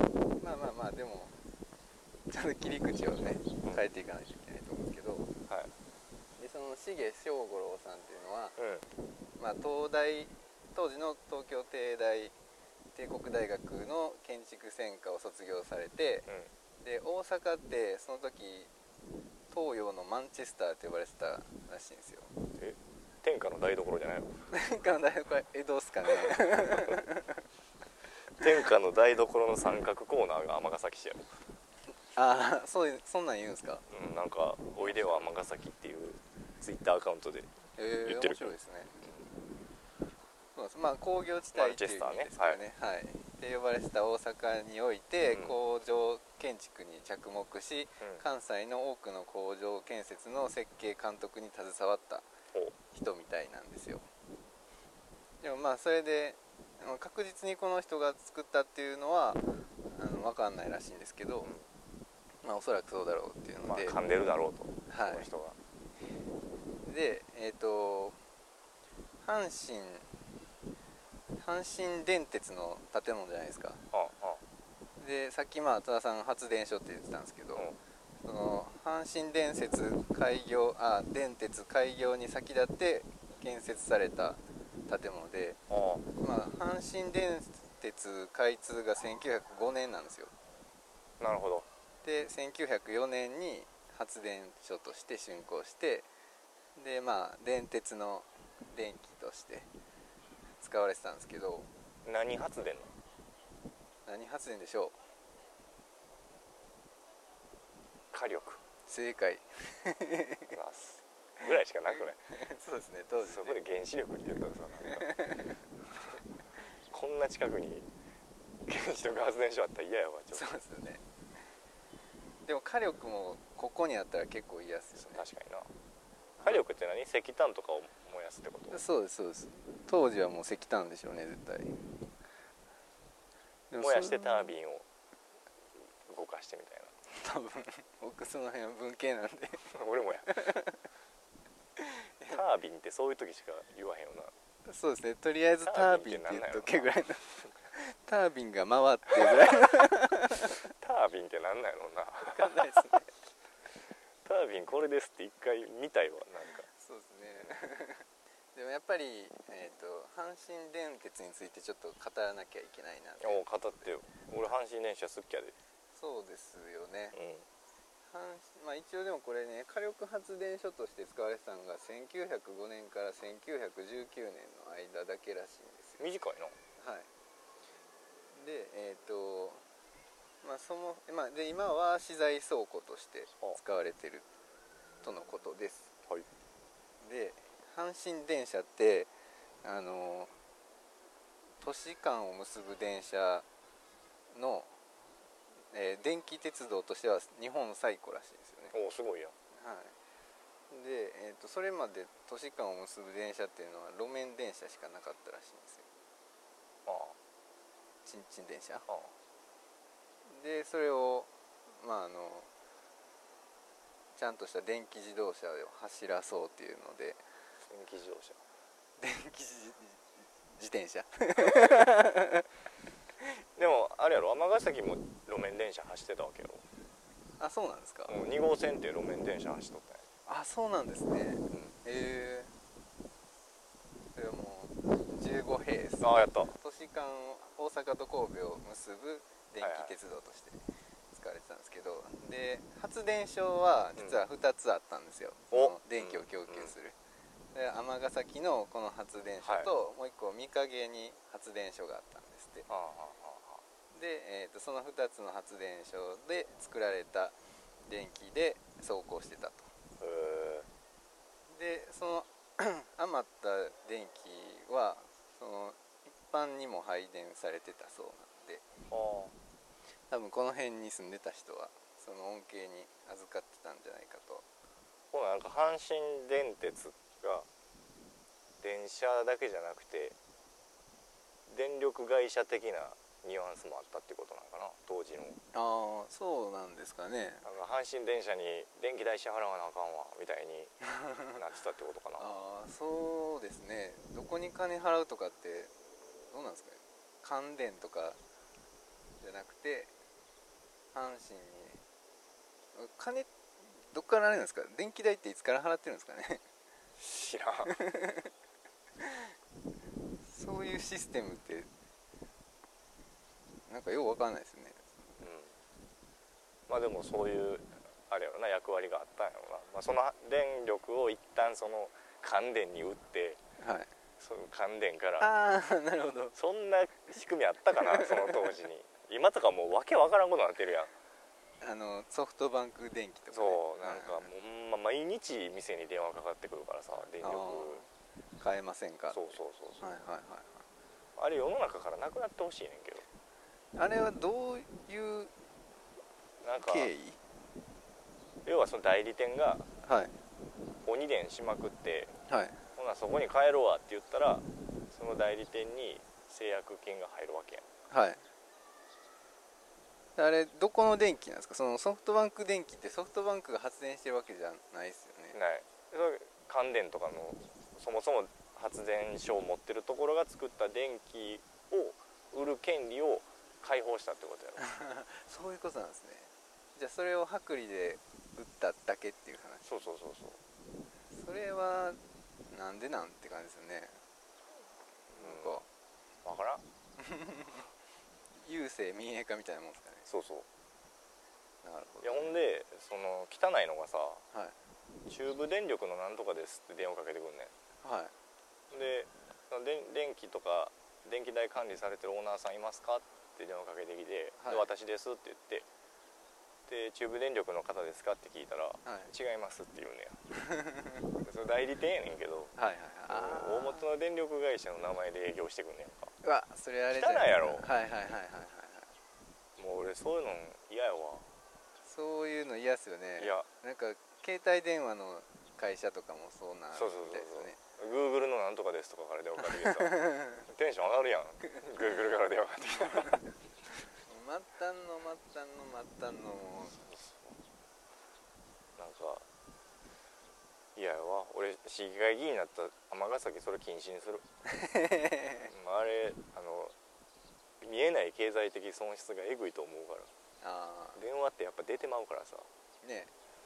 まあまあまあでもちょっと切り口をね変えていかないといけないと思うんですけどはいでその重正五郎さんっていうのは、うんまあ、東大当時の東京帝大帝国大学の建築専科を卒業されてうんで大阪ってその時東洋のマンチェスターって呼ばれてたらしいんですよえ天下の台所じゃないのなんか大学は江戸っすかね 天下の台所の三角コーナーが尼崎市やろ、ああそういうそんなん言うんですかうん、なんか「おいでは尼崎」っていうツイッターアカウントでええ言ってる面け白どいですねそうですまあ工業地帯っていう意マンチェスターね味ですかねはい、って呼ばれてた大阪において、うん工場建築に着目しうん関西の多くの工場建設の設計監督に携わったお人みたいなんですよでもまあそれであの確実にこの人が作ったっていうのはあの分かんないらしいんですけど、まあおそらくそうだろうっていうのまあで、噛んでるだろうと、はいこの人がでえっ、と阪神阪神電鉄の建物じゃないですかああでさっきまあ戸田さん発電所って言ってたんですけど、その阪神電鉄開業あ電鉄開業に先立って建設された建物で、あまあ、阪神電鉄開通が1905年なんですよあなるほどで1904年に発電所として竣工してでまあ電鉄の電気として使われてたんですけど何発電の何発電でしょう火 力正解なすぐらいしかなくないそうですね当 時そこで原子力って言ったらさなんかこんな近くに原子力発電所あったら嫌やわちょっとそうですよねでも火力もここにあったら結構嫌っすよね確かにな火力って何石炭とかを燃やすってことそうですそうです当時はもう石炭でしょうね絶対でも燃やしてそタのービンを動かしてみたい多分僕その辺は文系なんで な俺もやタービンってそういう時しか言わへんよなそうですねとりあえずタービンって言っとけぐらいのタービンが回ってぐらいのタービンってなんないのな感じですねタービンこれですって一回見たよなんかそうですねでもやっぱり、えー、と阪神電鉄についてちょっと語らなきゃいけないなおう語ってよ俺阪神電車好きやでそうですよねうん阪神まあ、一応でもこれね火力発電所として使われてたのが1905年から1919年の間だけらしいんですよ短いなはいでえっ、とまあその、まあ、で今は資材倉庫として使われてるとのことですはいで阪神電車ってあの都市間を結ぶ電車の、えー電気鉄道としては日本最古らしいですよね、おおすごいやんはい、で、えー、とそれまで都市間を結ぶ電車っていうのは路面電車しかなかったらしいんですよあちんちん電車あああでそれをまああのちゃんとした電気自動車を走らそうっていうので 電気自動車電気自自転車でもあれやろ尼崎も路面電車走ってたわけよあそうなんですか、もう2号線って路面電車走っとったんやあそうなんですねうんへえそれはもう15平ですああやった都市間を大阪と神戸を結ぶ電気鉄道として使われてたんですけど、で発電所は実は2つあったんですよ、うんおその電気を供給する、で尼崎のこの発電所と、もう1個御影に発電所があったんですってああああで、えーとその2つの発電所で作られた電気で走行してたとああへでその 余った電気はその一般にも配電されてたそうなんでえああ多分この辺に住んでた人はその恩恵に預かってたんじゃないかとほななんか阪神電鉄が電車だけじゃなくて電力会社的なニュアンスもあったってことなのかな当時のああそうなんですかねなんか阪神電車に電気代支払わなあかんわみたいになってたってことかな ああそうですねどこに金払うとかってどうなんですかね関電とかじゃなくて阪神に金どっからあれなんですか電気代っていつから払ってるんですかね 知らんそういうシステムってなんかようわかんないですねうんまあでもそういうあれやろな役割があったんやろな、まあ、その電力を一旦その関電に売ってはいその関電からああなるほどそんな仕組みあったか なその当時に今とかもうわけわからんことになってるやんあのソフトバンク電気とかね、そうなんかはもいうほんま毎日店に電話かかってくるからさ電力あ買えませんかそうそうそうそう、はいはいはいあれ世の中からなくなってほしいねんけどはいあれはどういうなんか経緯要はその代理店がはい鬼電しまくってはいほなそこに帰ろうわって言ったらその代理店に制約金が入るわけやんはいあれどこの電気なんですかそのソフトバンク電気ってソフトバンクが発電してるわけじゃないですよねないそれ乾電とかのそもそも発電所を持ってるところが作った電気を売る権利を解放したってことやろそういうことなんですねじゃあそれを薄利で打っただけっていう話そうそうそうそうそれはなんでなんって感じですよねなんか分からん郵政民営化みたいなもんですかそねうそうなるほいやどほんでその汚いのがさはい中部電力のなんとかですって電話かけてくんねはいんでその電電気とか電気代管理されてるオーナーさんいますかって電話かけてきて、はいで私ですって言ってで中部電力の方ですかって聞いたら、はい違いますって言うねや その代理店やねんけどはいはい大はい元の電力会社の名前で営業してくんねやんかうわそれあれじゃな汚いいやろはいはいはいはいはいはいもう俺そういうの嫌やわそういうの嫌っすよねいやなんか携帯電話の会社とかもそうなんそうそうみそたういですそうね Google のなんとかですとかから電話かけてさテ ンション上がるやん Google から電話かけてきた末端の末端の末端のもうなんか嫌やわ俺市議会議員になった尼崎それ禁止にするまああれあの見えない経済的損失がえぐいと思うからあ電話ってやっぱ出てまうからさ、あね